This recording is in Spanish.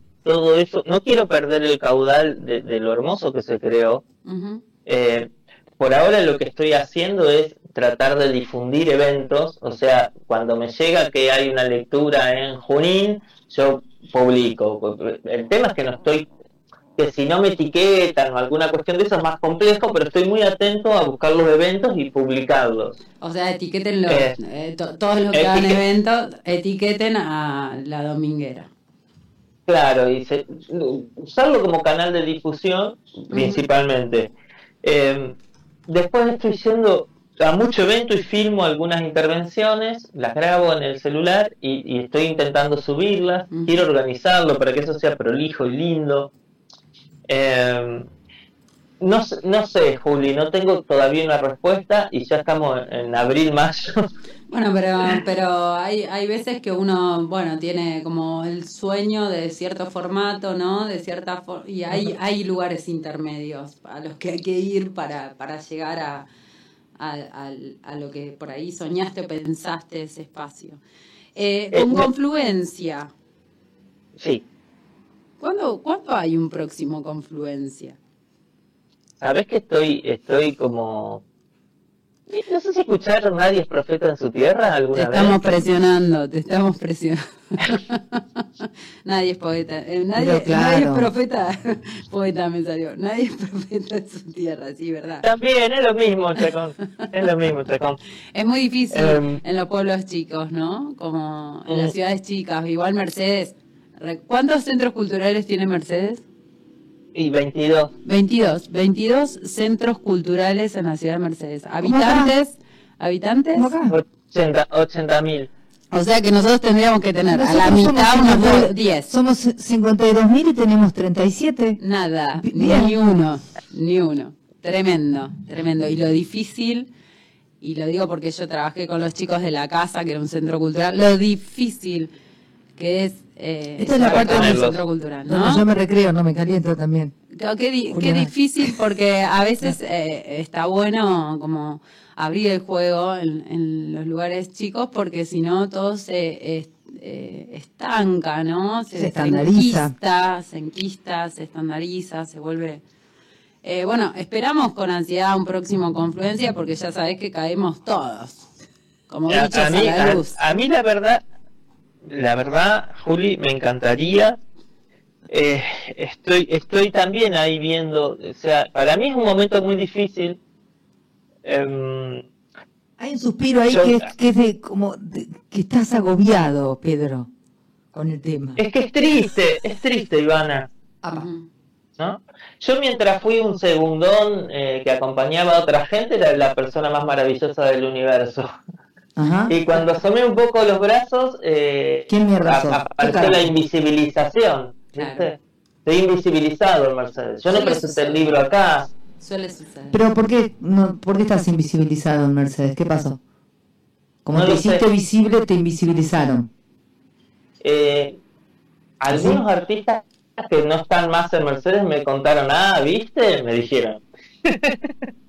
todo eso. No quiero perder el caudal de, de lo hermoso que se creó. Eh, por ahora lo que estoy haciendo es tratar de difundir eventos. O sea, cuando me llega que hay una lectura en Junín, yo publico. El tema es que no estoy que si no me etiquetan o alguna cuestión de eso es más complejo, pero estoy muy atento a buscar los eventos y publicarlos. O sea, etiqueten Eh, eh, to- todos los que hagan eventos, etiqueten a la dominguera. Claro, y se- usarlo como canal de difusión principalmente. Eh, después estoy yendo a mucho evento y filmo algunas intervenciones, las grabo en el celular y, y estoy intentando subirlas. Quiero organizarlo para que eso sea prolijo y lindo. Eh, no, sé- no sé, Juli, no tengo todavía una respuesta y ya estamos en, abril, mayo. Bueno, pero, pero hay, hay veces que uno, bueno, tiene como el sueño de cierto formato, ¿no? De cierta for- y hay, hay lugares intermedios a los que hay que ir para, para llegar a, a, lo que por ahí soñaste o pensaste ese espacio. Eh, Eh, con confluencia, Sí, ¿cuándo, ¿cuándo hay un próximo confluencia? Sabes que estoy, estoy como... No sé si escucharon Nadie es profeta en su tierra Te alguna estamos vez. presionando, te estamos presionando. nadie es poeta, eh, nadie, claro. nadie es profeta, poeta me salió, nadie es profeta en su tierra, sí, verdad. También es lo mismo, Chacón. Es lo mismo, Chacón. Es muy difícil Em. en los pueblos chicos, ¿no? Como en las Mm. ciudades chicas, igual Mercedes. ¿Cuántos centros culturales tiene Mercedes? Y 22. 22, 22 centros culturales en la ciudad de Mercedes. Habitantes, habitantes. ¿Cómo acá? 80 80 mil. O sea que nosotros tendríamos que tener a la somos mitad unos 50 do- 10. Somos 52.000 y tenemos 37. Nada, Bien. ni uno, ni uno. Tremendo, tremendo. Y lo difícil, y lo digo porque yo trabajé con los chicos de la casa, que era un centro cultural, lo difícil que es eh, Esta es la parte donde- centro cultural, Donde ¿no? yo me recreo, no me caliento también. Claro, Qué, di- qué difícil porque a veces eh, está bueno como abrir el juego en, en los lugares chicos porque si no todo se eh, estanca, ¿no? Se estandariza. enquista, se enquista, se estandariza, se vuelve... Eh, bueno, esperamos con ansiedad un próximo confluencia porque ya sabés que caemos todos, como A, a a, mí, a mí la verdad, la verdad, Juli, me encantaría. Eh, estoy, estoy también ahí viendo, o sea, para mí es un momento muy difícil. Em, Hay un suspiro ahí Yo- que, es- que es de como de- que estás agobiado, Pedro, con el tema. es que es triste, es triste, Ivana. Ujú. ¿no? Yo mientras fui un segundón eh, que acompañaba a otra gente, era la persona más maravillosa del universo. Ajá. Y cuando asomé un poco los brazos, eh, ¿Quién me arrasó? a- apareció ¿Qué la carajo? invisibilización. ¿viste? Claro. Estoy invisibilizado, Mercedes. Yo no presenté sucede. el libro acá. Suele suceder. Pero ¿por qué, no, ¿por qué estás invisibilizado, Mercedes? ¿Qué pasó? Como No te lo hiciste sé. visible, te invisibilizaron. Eh, algunos artistas que no están más en Mercedes me contaron, ah, ¿viste? Me dijeron.